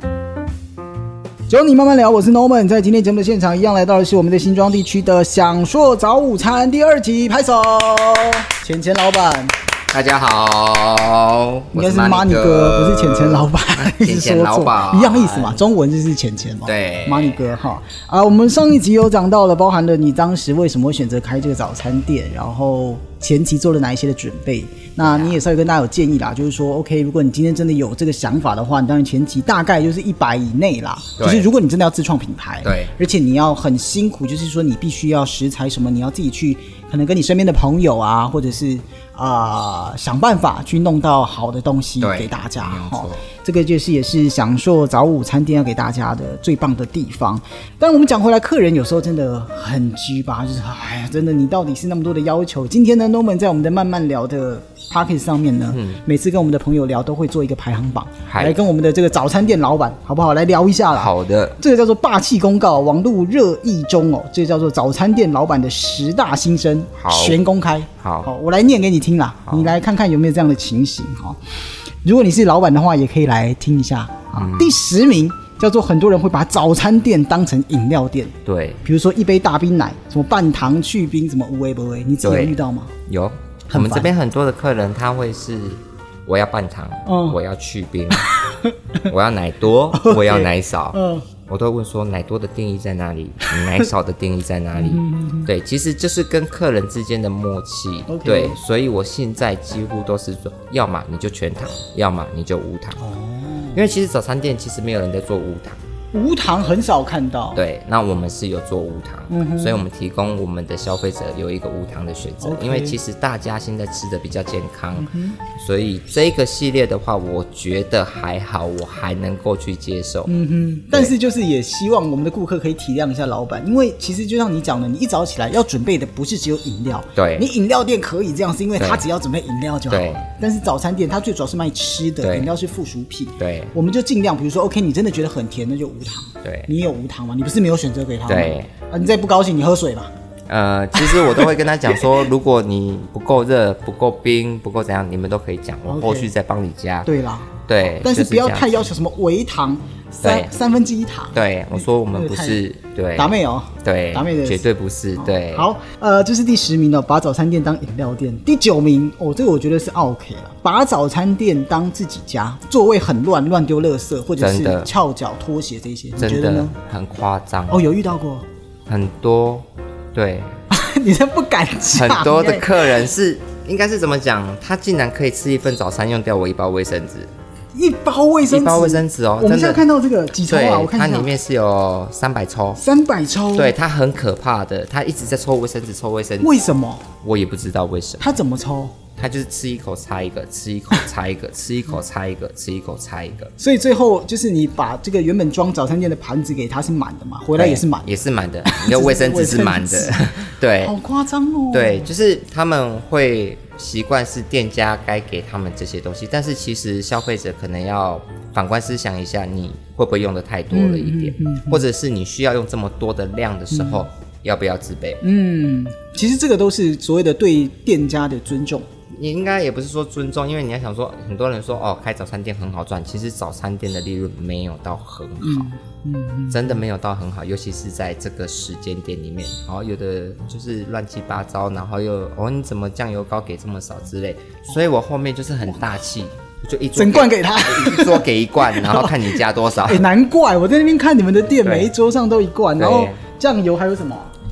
九你慢慢聊，我是 Norman，在今天节目的现场，一样来到的是我们的新庄地区的享硕早午餐第二集，拍手！浅浅老板大家好，应我该是 Money Money 哥，不是浅浅老 板，一直浅说浅老错，板一样意思嘛，中文就是浅浅嘛，对，Money 哥哈啊，我们上一集有讲到了，包含了你当时为什么会选择开这个早餐店，然后前期做了哪一些的准备，那啊你也稍微跟大家有建议啦，就是说 OK，如果你今天真的有这个想法的话，你当然前期大概就是一百以内啦，对就是如果你真的要自创品牌，对而且你要很辛苦，就是说你必须要食材什么，你要自己去，可能跟你身边的朋友啊，或者是啊、想办法去弄到好的东西对给大家没有哦错。这个就是也是享受早午餐店要给大家的最棒的地方。但我们讲回来，客人有时候真的很鸡巴，就是哎呀，真的你到底是那么多的要求。今天呢，Norman 在我们的慢慢聊的 p o c k e t 上面呢，每次跟我们的朋友聊都会做一个排行榜，嗯嗨来跟我们的这个早餐店老板好不好来聊一下啦？好的，这个叫做霸气公告，网络热议中哦，这个叫做早餐店老板的十大心声，好全公开。好我来念给你听啦，你来看看有没有这样的情形哈、如果你是老板的话，也可以来听一下啊。嗯第十名叫做很多人会把早餐店当成饮料店，对，比如说一杯大冰奶，什么半糖去冰，什么无微不微，你自己有对遇到吗？有很我们烦这边很多的客人，他会是我要半糖，嗯我要去 冰，我要奶多，我要奶少，嗯我都会问说奶多的定义在哪里，奶少的定义在哪里？对，其实就是跟客人之间的默契嗯 OK。对，所以我现在几乎都是说，要么你就全糖，要么你就无哦糖。因为其实早餐店其实没有人在做无糖。无糖很少看到。对，那我们是有做无糖，嗯所以我们提供我们的消费者有一个无糖的选择 OK 嗯因为其实大家现在吃的比较健康，所以这个系列的话，我觉得还好，我还能够去接受。嗯，但是就是也希望我们的顾客可以体谅一下老板，因为其实就像你讲的，你一早起来要准备的不是只有饮料，对你饮料店可以这样，是因为对他只要准备饮料就好对了。但是早餐店它最主要是卖吃的，对饮料是附属品。对我们就尽量，比如说，OK，你真的觉得很甜，那就无糖。对你有无糖吗？你不是没有选择给他吗？对啊，你再不高兴，你喝水吧。呃，其实我都会跟他讲说，如果你不够热、不够冰、不够怎样，你们都可以讲，我 OK 后续再帮你加。对啦，对，但是哎就不要这样太要求什么微糖，对三三分之一糖。对，我说我们那个不太是对达妹哦，对达妹的哦绝对不是对。好，呃，这是第十名哦，把早餐店当饮料店。第九名哦，这个我觉得是 OK 了，把早餐店当自己家，座位很乱，乱丢垃圾或者真是的翘脚拖鞋这些，你觉得真的呢？很夸张哦，有遇到过， 很多，对，你这不敢讲很多的欸客人是应该是怎么讲？他竟然可以吃一份早餐用掉我一包卫生纸，一包卫生纸，一包卫生纸哦我们真的现在看到这个几抽啊？我对，它看一里下，面是有三百抽，三百抽，对，，它很可怕的，它一直在抽卫生纸，抽卫生纸，为什么？我也不知道为什么，他怎么抽？它就是吃一口拆一个，吃一口拆一个， 吃一口拆一个，吃一口拆一个，所以最后就是你把这个原本装早餐店的盘子给他是满的嘛，回回来也是满的，也是 满的，你的卫生纸是满这是的， 对好夸张哦。对，就是他们会习惯是店家该给他们这些东西，但是其实消费者可能要反观思想一下，你会不会用的太多了一点，或者是你需要用这么多的量的时候，要不要自备？嗯，其实这个都是所谓的对店家的尊重。你应该也不是说尊重，因为你要想说，很多人说哦，开早餐店很好赚，其实早餐店的利润没有到很嗯好，嗯真的没有到很好，尤其是在这个时间点里面，然后有的就是乱七八糟，然后又哦你怎么酱油膏给这么少之类，所以我后面就是很大气，我就一桌整罐给他一桌给一罐，然后看你加多少 哎、，难怪我在那边看你们的店，对每一桌上都一罐，然后啊对酱油还有什么啊？